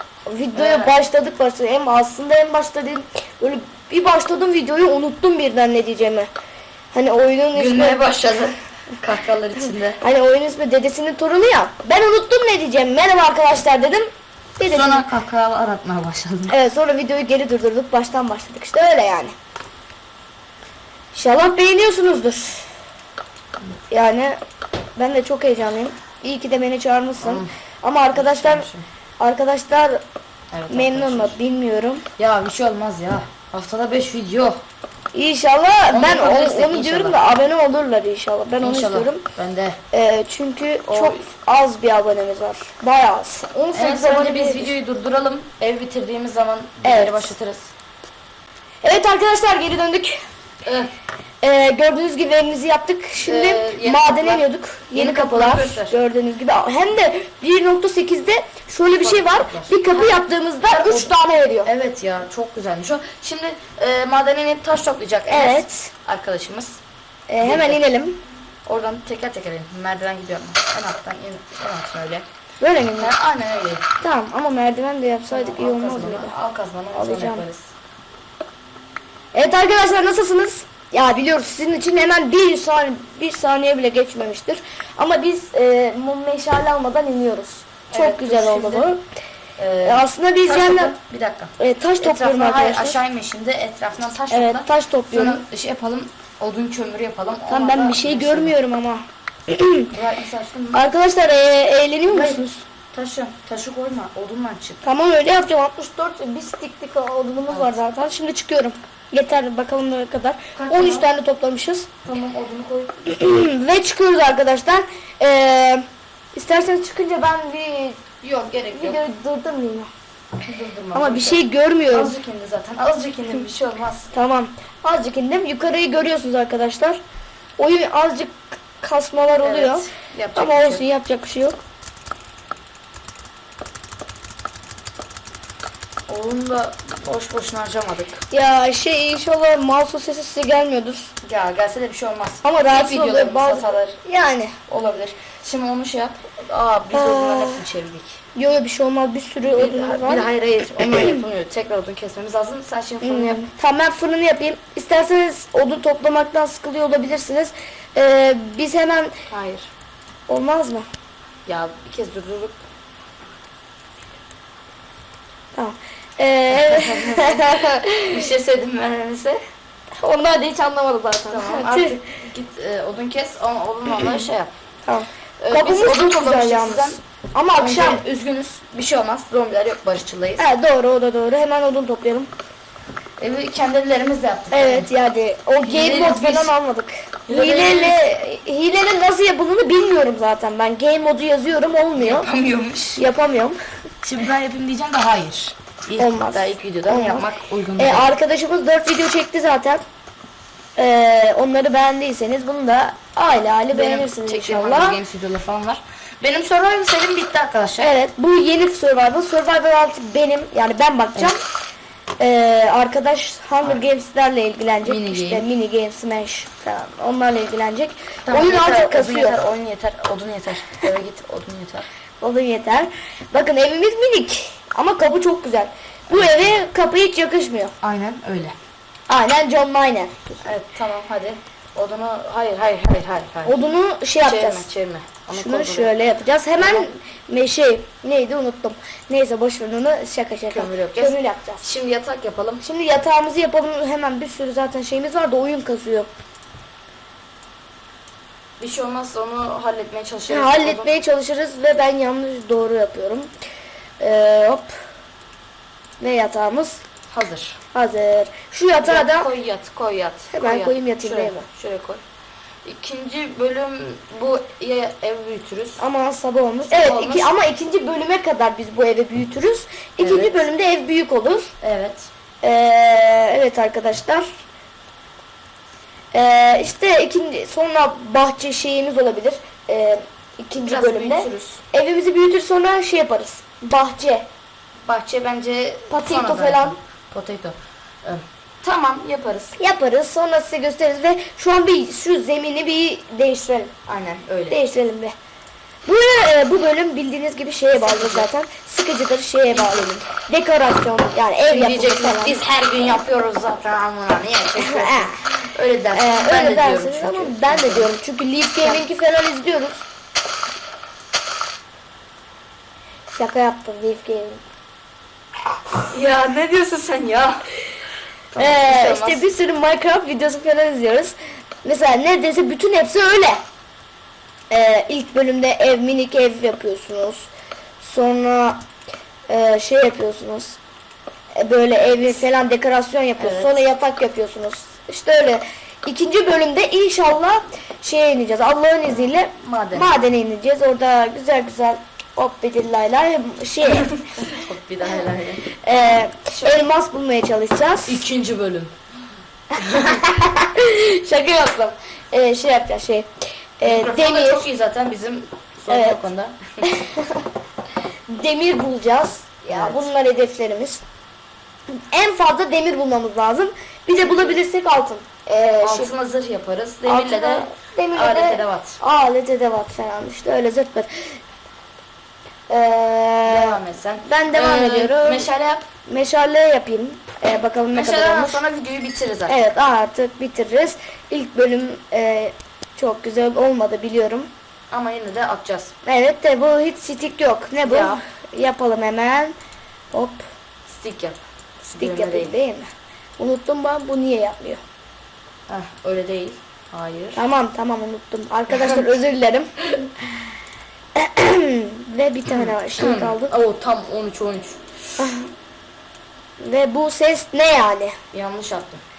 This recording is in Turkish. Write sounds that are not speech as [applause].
Videoya Evet. başladık başladık. Hem aslında en başta dedim böyle bir başladım videoyu unuttum birden ne diyeceğimi. Hani oyunun Gülmeye ismi başladı. Kahkahalar içinde. [laughs] hani oyunun ismi dedesinin torunu ya. Ben unuttum ne diyeceğim. Merhaba arkadaşlar dedim. Dedesinin- Sonra kahkahalar atmaya başladı. Evet sonra videoyu geri durdurduk. Baştan başladık. İşte öyle yani. İnşallah beğeniyorsunuzdur. Yani ben de çok heyecanlıyım. İyi ki de beni çağırmışsın. Ama arkadaşlar. Arkadaşlar Evet, memnun mu arkadaşlar. bilmiyorum. Ya bir şey olmaz ya. Haftada 5 video. İnşallah Onu ben o- yapabilirsek onu diyorum da inşallah. abone olurlar inşallah. Ben onu İnşallah. istiyorum. Ben de. Ee, çünkü çok az bir abonemiz var. Bayağı az. 18 Evet abone önce biz videoyu durduralım. Ev bitirdiğimiz zaman Evet. evet. başlatırız. Evet arkadaşlar geri döndük. Evet. Ee, gördüğünüz gibi evimizi yaptık. Şimdi Ee, yeni kapılar. iniyorduk. Yeni, Yeni kapılar. kapıları göster. Gördüğünüz gibi. Hem de 1.8'de şöyle bir şey var. kapılar. Bir kapı yaptığımızda 3 tane veriyor. Evet ya çok güzelmiş o. Şimdi e, madene inip taş toplayacak Enes Evet. arkadaşımız. Ee, hemen inelim. Oradan teker teker in. Merdiven yapma. En alttan in. En alttan öyle. Böyle mi? Ha, aynen öyle. Tamam ama merdiven de yapsaydık iyi Al olmaz kazmanı, mıydı? Al kazmanı. Al Alacağım. Alacağım. yaparız. Evet arkadaşlar nasılsınız? Ya biliyoruz sizin için hemen bir saniye, bir saniye bile geçmemiştir. Ama biz e, mum meşale almadan iniyoruz. Çok Evet, güzel oldu şimdi. bu. Ee, E, aslında biz taş yani topla- Bir dakika. e, taş topluyorum Etrafına hayır arkadaşlar. aşağı inme şimdi etrafından taş Evet topla. taş topluyorum. Sonra şey yapalım odun kömürü yapalım. Tamam Ona ben bir şey görmüyorum ama. Mı? Arkadaşlar e, eğleniyor musunuz? Taşı, taşı koyma odunla çık. Tamam öyle yapacağım. 64 bir stiklik odunumuz var zaten. Şimdi çıkıyorum. Yeter bakalım ne kadar. Kaç 13 ama? tane toplamışız. Tamam odunu koy. [clears throat] Ve çıkıyoruz arkadaşlar. Ee, isterseniz çıkınca ben bir Yok gerek yok. videoyu durdurmayayım. Durdurma. Ama bir şey görmüyorum. Azıcık indi zaten. Azıcık indi bir şey olmaz. Tamam. Azıcık indim. Yukarıyı görüyorsunuz arkadaşlar. Oyun azıcık kasmalar oluyor. Evet, yapacak Ama bir şey olsun yok. yapacak bir şey yok. Onu da boş boşuna harcamadık. Ya şey inşallah mouse'un sesi size gelmiyordur. Ya gelse de bir şey olmaz. Ama rahatsız oluyor bazı. hatalar Yani. olabilir. Şimdi onu şey yap. Aa biz Aa. odunların hepsini çevirdik. Yo yo bir şey olmaz. Bir sürü Bir, odunumuz bir var. hayır hayır [clears throat] onlar yapılmıyor. Tekrar odun kesmemiz lazım. Sen şimdi fırını yap. Hmm, Tamam ben fırını yapayım. İsterseniz odun toplamaktan sıkılıyor olabilirsiniz. Ee, biz hemen Hayır. olmaz mı? Ya bir kez durdurup Tamam. Ee, [laughs] bir şey söyledim ben size. onlar da hiç anlamadı zaten. Tamam artık git e, odun kes. On, odun onları [clears throat] şey yap. Tamam. Ee, Kapımız biz odun çok güzel yalnız. sizden. Ama akşam. Önce üzgünüz. Bir şey olmaz. Zombiler yok. Barışçılayız. Evet doğru o da doğru. Hemen odun toplayalım. Evi kendi ellerimizle yaptık. Evet yani o game Hileli mod biz- falan almadık. Hileli Hileyle, hilenin nasıl yapıldığını bilmiyorum zaten ben. Game modu yazıyorum olmuyor. Yapamıyormuş. Yapamıyorum. Şimdi ben yapayım diyeceğim de hayır. İlk, Olmaz. Daha ilk videodan Olmaz. yapmak uygun değil. arkadaşımız 4 video çekti zaten. Ee, onları beğendiyseniz bunu da aile aile beğenirsiniz inşallah. Games videoları falan var. Benim Survivor serim bitti arkadaşlar. Evet bu yeni Survivor. Survivor artık benim yani ben bakacağım. Ee, arkadaş Hunger Games'lerle ilgilenecek. Mini işte game. mini game, smash falan onlarla ilgilenecek. Tamam, Oyun yeter, artık kasıyor. Yeter, oyun yeter, odun yeter. Eve git, odun yeter. Odun yeter. Bakın evimiz minik ama kapı çok güzel. Bu eve kapı hiç yakışmıyor. Aynen öyle. Aynen John Miner. Evet tamam hadi. Odunu hayır hayır hayır hayır hayır. Odunu şey yapacağız. Çevirme çevirme. Onu Şunu buraya. şöyle yapacağız. Hemen me şey neydi unuttum. Neyse boş ver onu şaka şaka. Kömür yapacağız. Kömür yapacağız. Şimdi yatak yapalım. Şimdi yatağımızı yapalım. Hemen bir sürü zaten şeyimiz var da oyun kazıyor. Bir şey olmazsa onu halletmeye çalışırız. Halletmeye çalışırız ve ben yanlış doğru yapıyorum. Ee, hop. Ve yatağımız hazır. hazır. Şu yatağı Yat, da koy yat, koy yat. Hemen koy yat. koyayım, yatayım, Şuraya, şuraya koy. İkinci bölüm bu ya ev büyütürüz. ama sabah olmuş. Evet olmuş. iki, ama ikinci bölüme kadar biz bu evi büyütürüz. İkinci Evet. bölümde ev büyük olur. Evet. Ee, evet arkadaşlar. Ee, işte ikinci sonra bahçe şeyimiz olabilir. Ee, ikinci Biraz bölümde. büyütürüz. Evimizi büyütür sonra şey yaparız. Bahçe. Bahçe bence Potato falan. Potato. Ee, Tamam yaparız. Yaparız. Sonra size gösteririz ve şu an bir şu zemini bir değiştirelim. Aynen öyle. Değiştirelim bir. Bu, e, bu bölüm bildiğiniz gibi şeye bağlı zaten. Sıkıcıdır şeye bağlı. Dekorasyon yani ev yapımı diyeceksiniz falan. biz her gün yapıyoruz zaten amına niye [laughs] çekiyorsun? öyle dersiniz. Ee, ben öyle de diyorum dersiniz çünkü. ben de diyorum. Çünkü Leaf Gaming'i falan izliyoruz. Şaka yaptım Leaf Gaming. Ya ne diyorsun sen ya? Tamam, Ee, bir şey olmaz. işte bir sürü Minecraft videosu falan izliyoruz. Mesela neredeyse bütün hepsi öyle. Ee, ilk bölümde ev minik ev yapıyorsunuz. Sonra e, şey yapıyorsunuz. E, böyle evi falan dekorasyon yapıyorsunuz. Evet. Sonra yatak yapıyorsunuz. İşte öyle. İkinci bölümde inşallah şeye ineceğiz. Allah'ın izniyle Madene. madene ineceğiz. Orada güzel güzel hop bedillayla şey [laughs] et. e, elmas bulmaya çalışacağız. İkinci bölüm. [laughs] Şaka yaptım. Ee, şey yapacağız şey. Mikrofon da demir, çok iyi zaten bizim sorun Evet. yok onda. [laughs] demir bulacağız. Ya Evet. bunlar hedeflerimiz. En fazla demir bulmamız lazım. Bir de bulabilirsek altın. Ee, şey, Altına zırh yaparız. Demirle de altına- demirle alet de edevat. Alet edevat falan işte öyle zırt pırt. Ee, Devam et sen. ben devam Ee, ediyorum. Meşale yap. meşale yapayım. Ee, bakalım ne kadar Meşaleden olmuş. sonra videoyu bitiririz zaten. Evet artık bitiririz. İlk bölüm e, çok güzel olmadı biliyorum. Ama yine de atacağız. Evet de bu hiç stick yok. Ne bu? Ya. Yapalım hemen. Hop. Stick yap. Stick Düğme yapayım değil mi? Unuttum ben bu niye yapmıyor? Heh, öyle değil. Hayır. Tamam tamam unuttum. Arkadaşlar özür dilerim. [laughs] [clears throat] Ve bir tane şey kaldı. Oo tam 13 13. Ve bu ses ne yani? Yanlış attım.